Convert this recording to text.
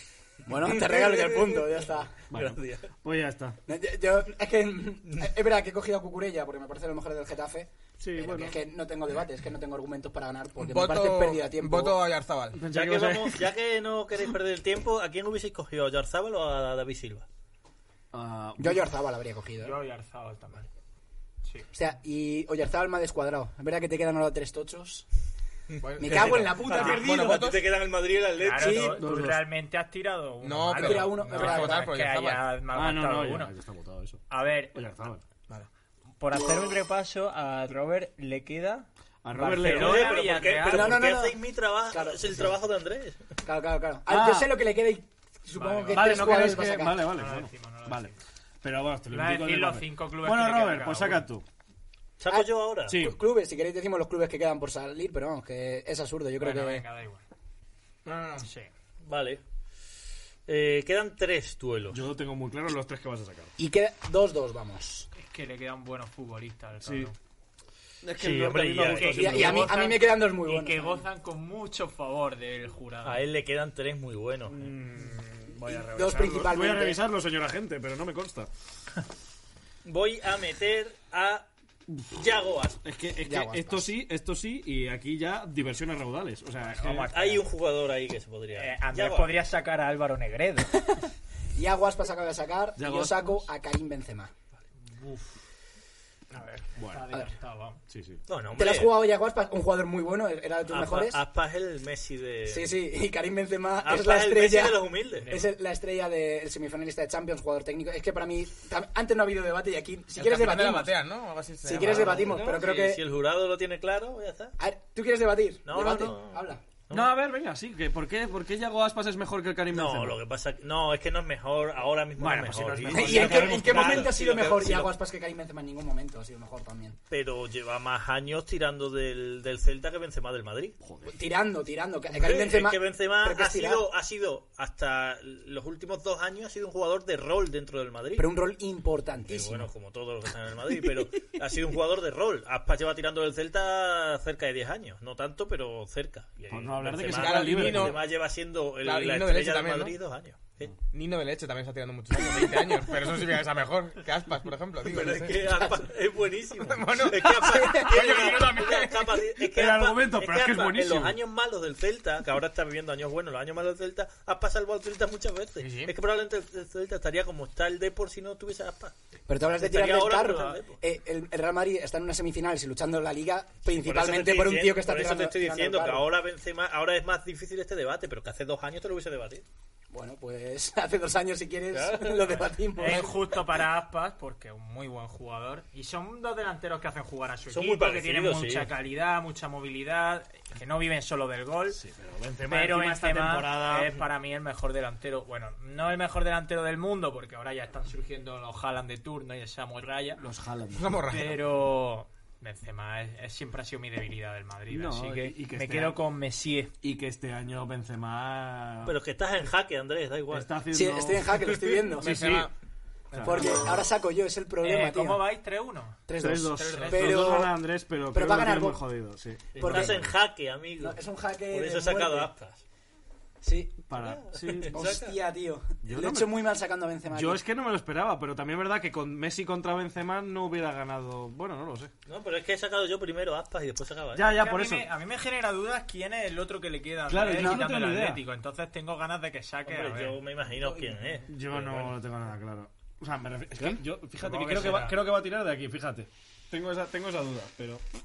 Bueno, te regalo ya el punto, ya está. bueno, Gracias. pues ya está. No, Yo, yo- es que es verdad que he cogido a Cucurella porque me parece lo mejor del Getafe. Sí, pero que bueno. es que no tengo debate, es que no tengo argumentos para ganar porque me parece pérdida de Voto, tiempo. voto a Yarzabal. Pensaba Ya que, ibas a- vamos, ya que no queréis perder el tiempo, ¿a quién hubieseis cogido? ¿A Oyarzábal o a David Silva? Ah, Yo a Oyarzabal habría cogido. ¿eh? Yo y Arzado también. Sí. O sea, y Oyarzabal me ha descuadrado. Es verdad que te quedan ahora tres tochos. Bueno, Me cago en la puta, he perdido. bueno, votos. pues te quedan el Madrid y el Atlético. Claro, Sí, tú- tú, dos, dos. realmente has tirado uno. No, malo. pero- Tira uno, No, es no, verdad, votar es por que Oyarzabal. hayas Ah, no, malgastado no, ya, uno. ya está votado eso. Pues A ver, Oye, Arzabal. Vale. por hacer un repaso, a Robert le queda. A Robert Barcelona, le Oye, pero ¿por qué, Villarreal. pero No, por no, qué no, no. hacéis mi trabajo? Claro. es el trabajo de Andrés. Claro, claro, claro. Ah, Ah. Yo sé lo que le queda y supongo Vale, que Vale, tres no jugadores queréis va a que... sacar. este Vale, vale. Ah, No lo bueno, decimos, no lo vale. Pero bueno, te lo Iba a indico decir de los papel. cinco clubes Bueno, que le quedan Robert, cada pues uno. saca tú. ¿Saco Ah, yo ahora? Sí. Cl- Clubes, si queréis decimos los clubes que quedan por salir, pero vamos, que es absurdo. Yo creo Bueno, que venga, da igual. No, no, no. Sí. Vale. Eh, quedan tres duelos. Yo tengo muy claro los tres que vas a sacar. y queda 2-2, vamos. Es que le quedan buenos futbolistas al Sí. cabrón. Es que Sí, el norte hombre, a mí me ya, gustó eh, Y, siempre. y a, mí, a mí me quedan dos muy Y buenos. que gozan con mucho favor del jurado. A él le quedan tres muy buenos. eh. Voy a revisarlo. Dos Voy a principalmente. revisarlo, señor agente, pero no me consta. Voy a meter a Yago Aspas. Es que, es Ya que aguantas. esto sí, esto sí, y aquí ya diversiones raudales. O sea, es que- vamos a- Hay un jugador ahí que se podría. Eh, Andrés Yago Aspas. podría sacar a Álvaro Negredo. Y a Guaspas acaba de sacar. Ya y yo Guaspas. saco a Karim Benzema. A ver, Bueno. está adelantado, vamos. Sí, sí. No, no, ¿Te hombre. lo has jugado ya, Guaspas? Un jugador muy bueno, era de tus Aspas- mejores. Aspas es el Messi de. Sí, sí, y Karim Benzema Aspas es la es el Messi estrella. de los humildes. Es el- la estrella del semifinalista de Champions, jugador técnico. Es que para mí, tam- antes no ha habido debate y aquí, si El quieres campeón de la debatimos. batea, ¿no? Algo así Si se llama. quieres debatimos, No, pero creo si- que... Si el jurado lo tiene claro, ya está. A ver, ¿tú quieres debatir? No, no, Debate, no. habla. No, a ver, venga, sí. Que, ¿Por qué, por qué Yago Aspas es mejor que el Karim No, Benzema? Ah, lo que pasa que- no, es que no es mejor, ahora mismo Bueno, no pues es si no mejor. es Y- mejor, ¿Y en qué, en qué Claro, momento ha si sido lo que- mejor si lo- Iago Aspas que Karim Benzema? En ningún momento ha sido mejor también. Pero lleva más años tirando del, del Celta que Benzema del Madrid. Tirando, tirando. Ka- Sí, Karim Benzema, es que Benzema creo que ha es tirar, sido, ha sido, hasta los últimos dos años, ha sido un jugador de rol dentro del Madrid. Pero un rol Que, importantísimo. bueno, como todos los que están en el Madrid, pero ha sido un jugador de rol. Aspas lleva tirando del Celta cerca de 10 años. No tanto, pero cerca. Y, Por no hablar de que Benzema- se queda libre. Claro, Benzema lleva siendo el- Claro, y la no derecho estrella del también, ¿no? Madrid dos años. ¿Eh? Nino de leche también está tirando muchos años, 20 años, pero eso sí me a mejor que Aspas, por ejemplo. digo, Pero no es sé. que Aspa es buenísimo. Bueno. es que Aspa- Coño, que yo también. es que Aspa- es que El Aspa- argumento, pero es que es Aspa, buenísimo. En los años malos del Celta, que ahora está viviendo años buenos, los años malos del Celta, Aspa salvó al Celta muchas veces. Sí, sí. Es que probablemente el Celta estaría como está el Depor si no tuviese Aspa. Pero tú hablas de Estaría tirar del ahora, carro. pero- Eh, el el Real Madrid está en unas semifinales y luchando en la liga Por eso te principalmente estoy por, un tío que diciendo- está por eso tirando te estoy tirando el diciendo que carro. ahora Benzema, ahora es más difícil este debate, pero que hace dos años te lo hubiese debatido. Bueno, pues hace dos años, si quieres, Claro. lo debatimos. Eh, Es injusto para Aspas porque es un muy buen jugador. Y son dos delanteros que hacen jugar a su Son muy equipo, que tienen parecidos, mucha sí. calidad, mucha movilidad, que no viven solo del gol. Sí, pero Benzema, Pero encima esta Benzema temporada es para mí el mejor delantero. Bueno, no el mejor delantero del mundo, porque ahora ya están surgiendo los Haaland de turno y el Samuel Raya. los jalan. Somos raros. Pero Benzema es, es- siempre ha sido mi debilidad del Madrid. No, así que, y- y que me esté- quedo con Messier. Y que este año Benzema Pero es que estás en jaque, Andrés, da igual. Ah. está haciendo Sí, estoy en jaque, lo estoy viendo. Sí, sí. Benzema. Claro. Porque ahora saco yo, es el problema, Eh, ¿Cómo tío. vais? 3-1. 3-2. 3-2. Los Pero- dos ganan Andrés, pero, pero creo va a que lo ganar tiene muy Bo- jodido, sí. porque- Estás en jaque, amigo. No, es un jaque Por de eso he sacado muerte. aspas. Sí. Para, sí. Hostia, tío. Yo lo no he me- hecho muy mal sacando a Benzema. Yo aquí. es que no me lo esperaba, pero también es verdad que con Messi contra Benzema no hubiera ganado. Bueno, no lo sé. No, pero es que he sacado yo primero aspas y después sacaba. él. Ah, Ya, ya, Que por a mí eso. me- a mí me genera dudas quién es el otro que le queda. Claro, Andrés, yo no quitando tengo el ni idea. Atlético. Entonces tengo ganas de que saque. a Hombre, ver. yo me imagino quién es. Yo Pero no bueno. lo tengo nada claro. O sea, me refiero, es que yo, fíjate Supongo que que creo que, va, será. creo que va a tirar de aquí, fíjate. Tengo esa, tengo esa duda, pero.